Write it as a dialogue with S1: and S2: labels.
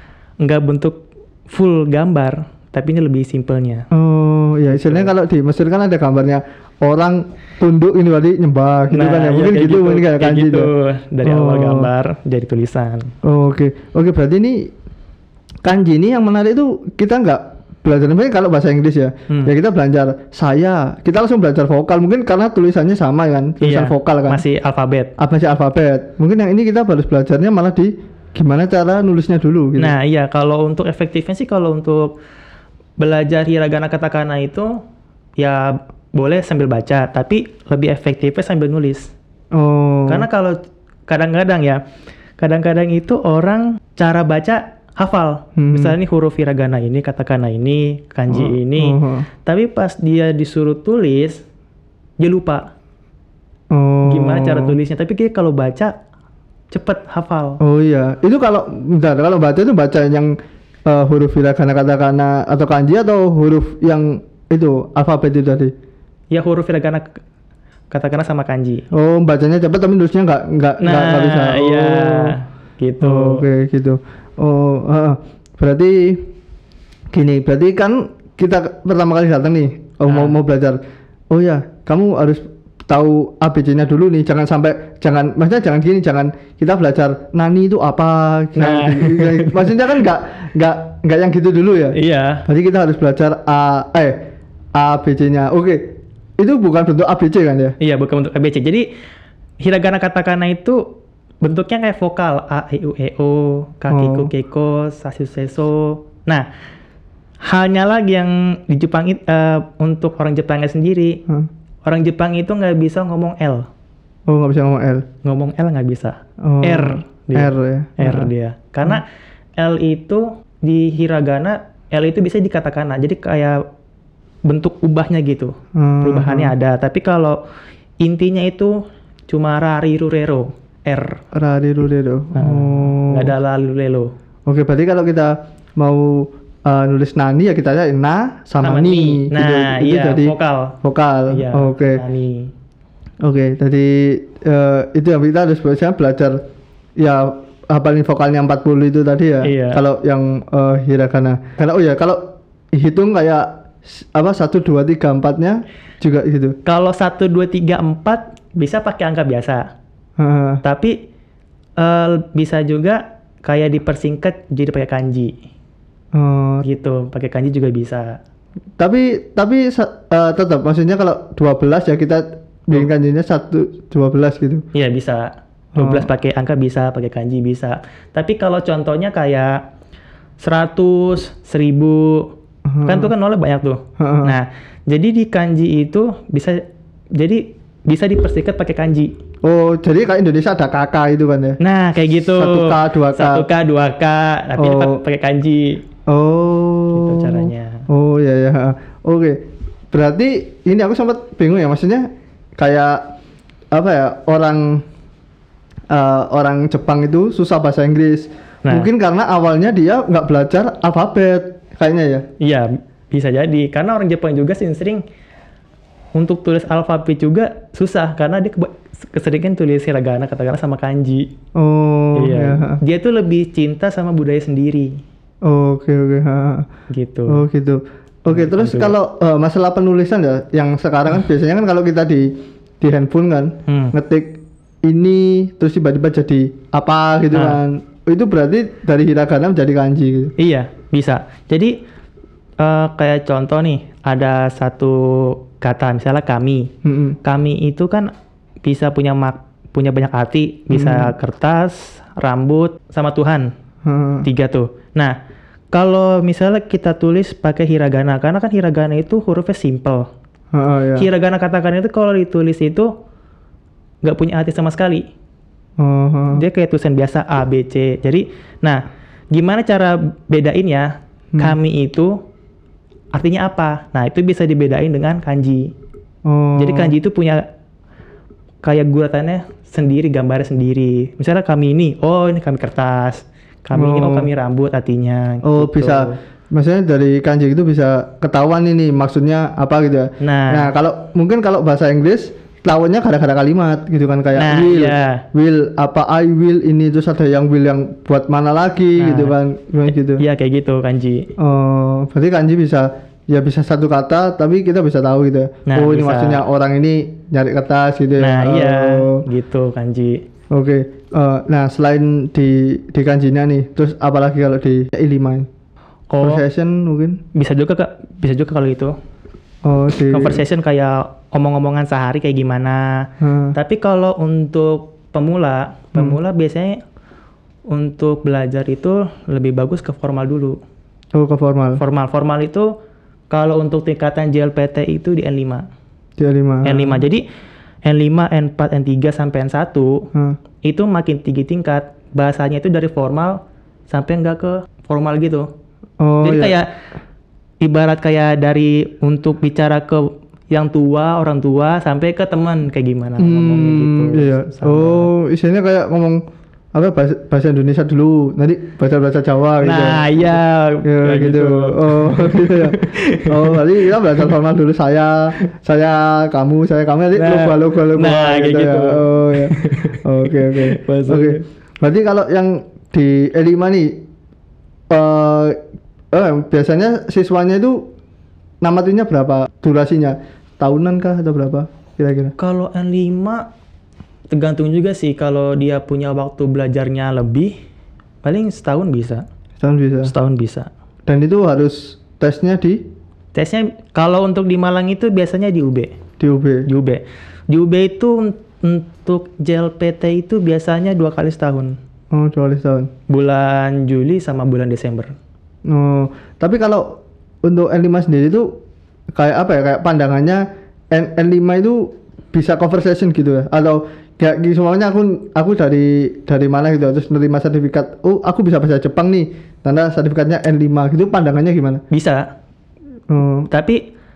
S1: nggak bentuk full gambar, tapi ini lebih simpelnya.
S2: Oh, ya istilahnya kalau di Mesir kan ada gambarnya orang tunduk ini berarti nyembah gitu kan ya.
S1: iya,
S2: Mungkin
S1: kayak
S2: gitu, mungkin kayak kanji
S1: gitu.
S2: itu.
S1: Dari awal
S2: Oh.
S1: gambar jadi tulisan.
S2: Oh, Oke, oke berarti ini kanji ini yang menarik itu kita nggak belajar mungkin kalau bahasa Inggris ya,
S1: Hmm.
S2: ya kita belajar saya, kita langsung belajar vokal mungkin karena tulisannya sama kan, tulisan
S1: Iya,
S2: vokal kan,
S1: Masih alfabet.
S2: apa sih alfabet. Mungkin yang ini kita harus belajarnya malah di gimana cara nulisnya dulu gitu.
S1: Nah, iya kalau untuk efektifnya sih kalau untuk belajar hiragana katakana itu ya boleh sambil baca, tapi lebih efektifnya sambil nulis.
S2: oh,
S1: Karena kalau kadang-kadang ya, kadang-kadang itu orang cara baca hafal.
S2: Hmm.
S1: Misalnya nih huruf hiragana ini, katakana ini, kanji
S2: Oh,
S1: ini.
S2: oh,
S1: Tapi pas dia disuruh tulis, dia lupa
S2: oh.
S1: gimana cara tulisnya. Tapi kayak kalau baca cepet hafal.
S2: Oh iya, itu kalau bentar, kalau baca itu baca yang eh, huruf hiragana katakana atau kanji atau huruf yang itu alfabet itu tadi.
S1: Ya huruf hiragana katakana sama kanji.
S2: Oh, bacanya cepat tapi nulisnya nggak nggak nggak
S1: Nah,
S2: nggak bisa. Oh.
S1: iya gitu.
S2: Oh, Oke, gitu. Oh, ah, berarti gini, berarti kan kita pertama kali datang nih, oh, mau
S1: Ah.
S2: mau belajar. Oh ya, kamu harus tahu ABC-nya dulu nih, jangan sampai jangan maksudnya jangan gini, jangan kita belajar nani itu apa.
S1: Nah.
S2: maksudnya kan nggak nggak nggak yang gitu dulu ya.
S1: Iya.
S2: Berarti kita harus belajar A eh ABC-nya. Oke. Itu bukan bentuk ABC kan ya?
S1: Iya, bukan bentuk ABC. Jadi hiragana katakana itu bentuknya kayak vokal a e u e o, kakiku
S2: Oh.
S1: keiko, sasu seso. Nah, halnya lagi yang di Jepang it- eh, untuk orang Jepangnya sendiri
S2: Hah.
S1: orang Jepang itu nggak bisa ngomong L.
S2: Oh, nggak bisa ngomong L.
S1: Ngomong L nggak bisa.
S2: Oh,
S1: R dia.
S2: R ya.
S1: R
S2: Nah.
S1: dia. Karena L itu di hiragana L itu bisa di katakana. Jadi kayak bentuk ubahnya gitu.
S2: Hmm.
S1: Perubahannya ada. Tapi kalau intinya itu cuma rari rurero R.
S2: Rari Rudedo.
S1: Nah,
S2: Oh.
S1: nggak ada lalu lelo.
S2: Oke, berarti kalau kita mau uh, nulis nani ya kita aja na sama,
S1: Sama
S2: ni.
S1: ni. Nah,
S2: Itu
S1: iya,
S2: jadi
S1: vokal.
S2: Vokal.
S1: Iya.
S2: Oke.
S1: nani.
S2: Oke, jadi eh, itu yang kita harus biasanya belajar ya hafalin vokalnya 40 itu tadi ya.
S1: Iya.
S2: Kalau yang eh, hiragana. Karena oh ya, kalau hitung kayak apa 1 2 3 4-nya juga gitu.
S1: Kalau 1 2 3 4 bisa pakai angka biasa.
S2: Heeh.
S1: Tapi eh, bisa juga kayak dipersingkat jadi pakai kanji.
S2: Oh,
S1: Gitu, pakai kanji juga bisa.
S2: tapi tapi sa- eh, tetap maksudnya kalau 12 ya kita bikin kanjinya 1 12 gitu.
S1: Iya bisa. 12 pakai angka bisa, pakai kanji bisa. Tapi kalau contohnya kayak 100, 1000, kan tuh kan nolnya banyak tuh.
S2: Heeh.
S1: Nah, jadi di kanji itu bisa jadi bisa dipersingkat pakai kanji.
S2: Oh, jadi kayak Indonesia ada kakak itu kan ya.
S1: Nah, kayak gitu.
S2: 1K, 2K.
S1: 1K, 2K, tapi
S2: Oh.
S1: pak- pakai kanji.
S2: Oh.
S1: Gitu caranya.
S2: Oh ya ya. Oke. Berarti ini aku sempat bingung ya maksudnya kayak apa ya orang eh, orang Jepang itu susah bahasa Inggris.
S1: Nah.
S2: Mungkin karena awalnya dia nggak belajar alfabet kayaknya ya.
S1: Iya, bisa jadi. Karena orang Jepang juga sering-sering untuk tulis alfabet juga susah karena dia keba- keseringan tulis hiragana katakanlah sama kanji.
S2: Oh
S1: iya.
S2: ya.
S1: Dia tuh lebih cinta sama budaya sendiri
S2: Oke oke. ha.
S1: gitu.
S2: Oh gitu. Oke terus
S1: gitu.
S2: kalau eh, masalah penulisan ya, yang sekarang kan biasanya kan kalau kita di di handphone kan
S1: Hmm.
S2: ngetik ini terus tiba-tiba jadi apa gitu
S1: Ah.
S2: kan. Itu berarti dari hiragana menjadi kanji gitu.
S1: Iya, bisa. Jadi eh, kayak contoh nih, ada satu kata misalnya kami.
S2: Mm-mm.
S1: Kami itu kan bisa punya mak punya banyak arti, bisa kertas, rambut, sama Tuhan.
S2: Ha.
S1: Tiga tuh. Nah, kalau misalnya kita tulis pakai hiragana, karena kan hiragana itu hurufnya simple.
S2: Ha, ya.
S1: Hiragana katakan itu kalau ditulis itu nggak punya arti sama sekali.
S2: Ha.
S1: Dia kayak tulisan biasa A, B, C. Jadi, nah, gimana cara bedain ya? Kami itu artinya apa? Nah, itu bisa dibedain dengan kanji.
S2: Oh.
S1: Jadi kanji itu punya kayak guratannya sendiri, gambarnya sendiri. Misalnya kami ini, oh ini kami kertas. Kami ini, oh
S2: Oh.
S1: kami rambut artinya.
S2: Oh
S1: gitu.
S2: bisa. Maksudnya dari kanji itu bisa ketahuan ini maksudnya apa gitu ya.
S1: Nah.
S2: kalau mungkin kalau bahasa Inggris lawannya gara-gara kalimat gitu kan kayak
S1: Nah,
S2: will,
S1: iya.
S2: will apa I will ini terus ada yang will yang buat mana lagi
S1: Nah.
S2: gitu kan gimana gitu.
S1: Iya kayak gitu kanji.
S2: Oh, berarti kanji bisa ya bisa satu kata tapi kita bisa tahu gitu. ya.
S1: Nah,
S2: oh, ini
S1: bisa.
S2: maksudnya orang ini nyari kertas gitu ya.
S1: Nah iya
S2: Oh,
S1: gitu kanji.
S2: Oke. Eh, nah, selain di di kanjinya nih, terus apalagi kalau di ilima?
S1: Oh
S2: Conversation mungkin?
S1: bisa juga kak, bisa juga kalau itu.
S2: Oh, di
S1: Conversation kayak omong-omongan sehari kayak gimana.
S2: Hmm.
S1: Tapi kalau untuk pemula, pemula biasanya untuk belajar itu lebih bagus ke formal dulu.
S2: Oh, ke formal.
S1: Formal, formal itu kalau untuk tingkatan JLPT itu di N5.
S2: Di ilima.
S1: N5. Jadi N5, N4, N3 sampai N1
S2: Hmm.
S1: itu makin tinggi tingkat. Bahasanya itu dari formal sampai enggak ke formal gitu.
S2: Oh,
S1: Jadi
S2: iya.
S1: kayak ibarat kayak dari untuk bicara ke yang tua, orang tua sampai ke teman kayak gimana ngomongnya gitu.
S2: Hmm, iya.
S1: Sama.
S2: Oh, isinya kayak ngomong apa bahasa, bahasa Indonesia dulu, nanti bahasa bahasa Jawa gitu.
S1: Nah, iya
S2: Ya,
S1: kayak
S2: gitu. Oh, gitu ya. Oh, berarti kita belajar formal dulu saya, saya, kamu, saya, kamu nanti
S1: Nah,
S2: lupa lupa lupa
S1: nah, kayak
S2: ya.
S1: gitu.
S2: Oh, ya. Oke, oke. Oke. Berarti kalau yang di E5 nih eh eh, biasanya siswanya itu namatinya berapa durasinya? Tahunan kah atau berapa kira-kira?
S1: Kalau N5 tergantung juga sih kalau dia punya waktu belajarnya lebih paling setahun bisa.
S2: Setahun bisa.
S1: Setahun bisa.
S2: Dan itu harus tesnya di
S1: Tesnya kalau untuk di Malang itu biasanya di UB.
S2: di UB.
S1: Di UB. Di UB itu un- untuk JLPT itu biasanya dua kali setahun.
S2: Oh, dua kali setahun.
S1: Bulan Juli sama bulan Desember.
S2: Oh, tapi kalau untuk N5 sendiri itu kayak apa ya? Kayak pandangannya N, N5 itu bisa conversation gitu ya atau kayak gitu, semuanya aku aku dari dari mana gitu terus nerima sertifikat oh aku bisa bahasa Jepang nih tanda sertifikatnya N5 gitu pandangannya gimana
S1: Bisa,
S2: oh,
S1: tapi